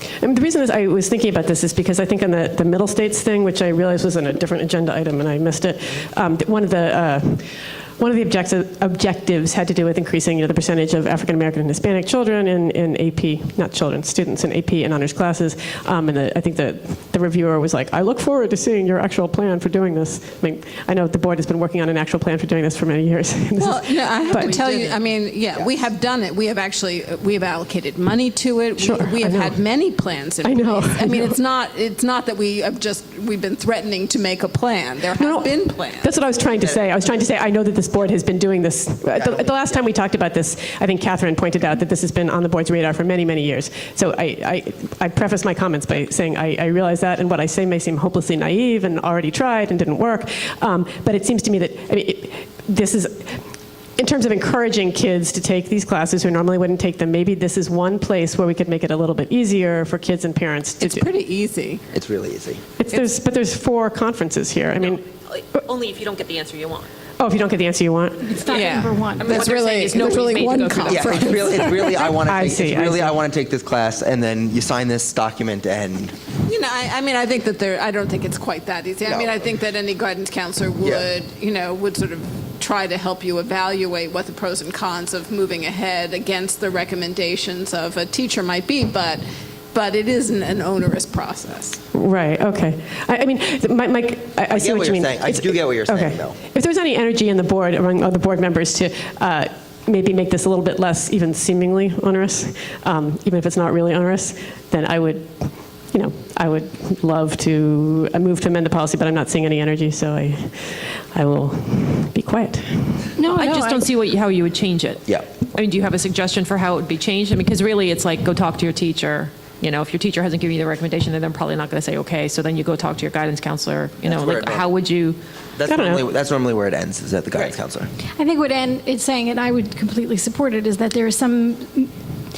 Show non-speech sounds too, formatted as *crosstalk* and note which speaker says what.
Speaker 1: And the reason is I was thinking about this is because I think on the, the middle states thing, which I realized was on a different agenda item and I missed it, um, th- one of the, uh, one of the objectives, objectives had to do with increasing you know, the percentage of African American and Hispanic children in, in AP, not children, students in AP and honors classes. Um, and the, I think the, the reviewer was like, I look forward to seeing your actual plan for doing this. I mean, I know the board has been working on an actual plan for doing this for many years. *laughs* This is-
Speaker 2: Well, no, I have
Speaker 1: but-
Speaker 2: to tell you, I mean, yeah, we have done it. We have actually, we have allocated money to it. We-
Speaker 1: Sure,
Speaker 2: We have
Speaker 1: I know.
Speaker 2: had many plans in
Speaker 1: I know,
Speaker 2: place. I
Speaker 1: I
Speaker 2: mean,
Speaker 1: know.
Speaker 2: it's not, it's not that we have just, we've been threatening to make a plan. There
Speaker 1: No,
Speaker 2: have
Speaker 1: no,
Speaker 2: been plans.
Speaker 1: That's what I was trying to say. I was trying to say, I know that this board has been doing this. At the, at the last time we talked about this, I think Catherine pointed out that this has been on the board's radar for many, many years. So I, I, I preface my comments by saying I, I realize that, and what I say may seem hopelessly naive and already tried and didn't work. Um, but it seems to me that I mean, it, this is in terms of encouraging kids to take these classes who normally wouldn't take them. Maybe this is one place where we could make it a little bit easier for kids and parents to
Speaker 2: It's
Speaker 1: do.
Speaker 2: pretty easy.
Speaker 3: It's really easy.
Speaker 1: it's, there's, but there's four conferences here. I mean,
Speaker 4: Only if you don't get the answer you want.
Speaker 1: oh, if you don't get the answer you want.
Speaker 5: It's not
Speaker 2: Yeah.
Speaker 5: number one.
Speaker 4: I mean,
Speaker 2: That's
Speaker 4: what they're saying
Speaker 2: really-
Speaker 4: is no
Speaker 2: that's
Speaker 4: one's
Speaker 2: really
Speaker 4: made to
Speaker 2: one
Speaker 4: go through that.
Speaker 3: Yeah, it's really, it's really I
Speaker 5: *laughs*
Speaker 3: want to.
Speaker 1: I
Speaker 3: take,
Speaker 1: see,
Speaker 3: It's
Speaker 1: I
Speaker 3: really
Speaker 1: see.
Speaker 3: I want to take this class, and then you sign this document, and
Speaker 2: You know, I, I mean, I think that there, I don't think it's quite that easy. I
Speaker 3: No.
Speaker 2: mean, I think that any guidance counselor
Speaker 3: Yeah.
Speaker 2: would, you know, would sort of try to help you evaluate what the pros and cons of moving ahead against the recommendations of a teacher might be, but, but it isn't an onerous process.
Speaker 1: Right, okay. I, I mean, th- my, my, I, I, see
Speaker 3: get
Speaker 1: what,
Speaker 3: what you're
Speaker 1: you mean.
Speaker 3: saying. I do get what you're saying,
Speaker 1: okay.
Speaker 3: though.
Speaker 1: If there's any energy in the board, among other board members, to uh, maybe make this a little bit less even seemingly onerous, um, even if it's not really onerous, then I would, you know, I would love to I move to amend the policy, but I'm not seeing any energy, so I, I will be quiet.
Speaker 4: No, I just don't see what, how you would change it.
Speaker 3: Yeah.
Speaker 4: I mean, do you have a suggestion for how it would be changed? I mean, because really, it's like, go talk to your teacher. You know, if your teacher hasn't given you the recommendation, then they're probably not going to say, okay, so then you go talk to your guidance counselor. You know,
Speaker 3: That's where
Speaker 4: like,
Speaker 3: it-
Speaker 4: how would you?
Speaker 3: that's
Speaker 1: I don't know.
Speaker 3: normally that's normally where it ends is at the guidance counselor.
Speaker 5: I think what Ann is saying, and I would completely support it, is that there is some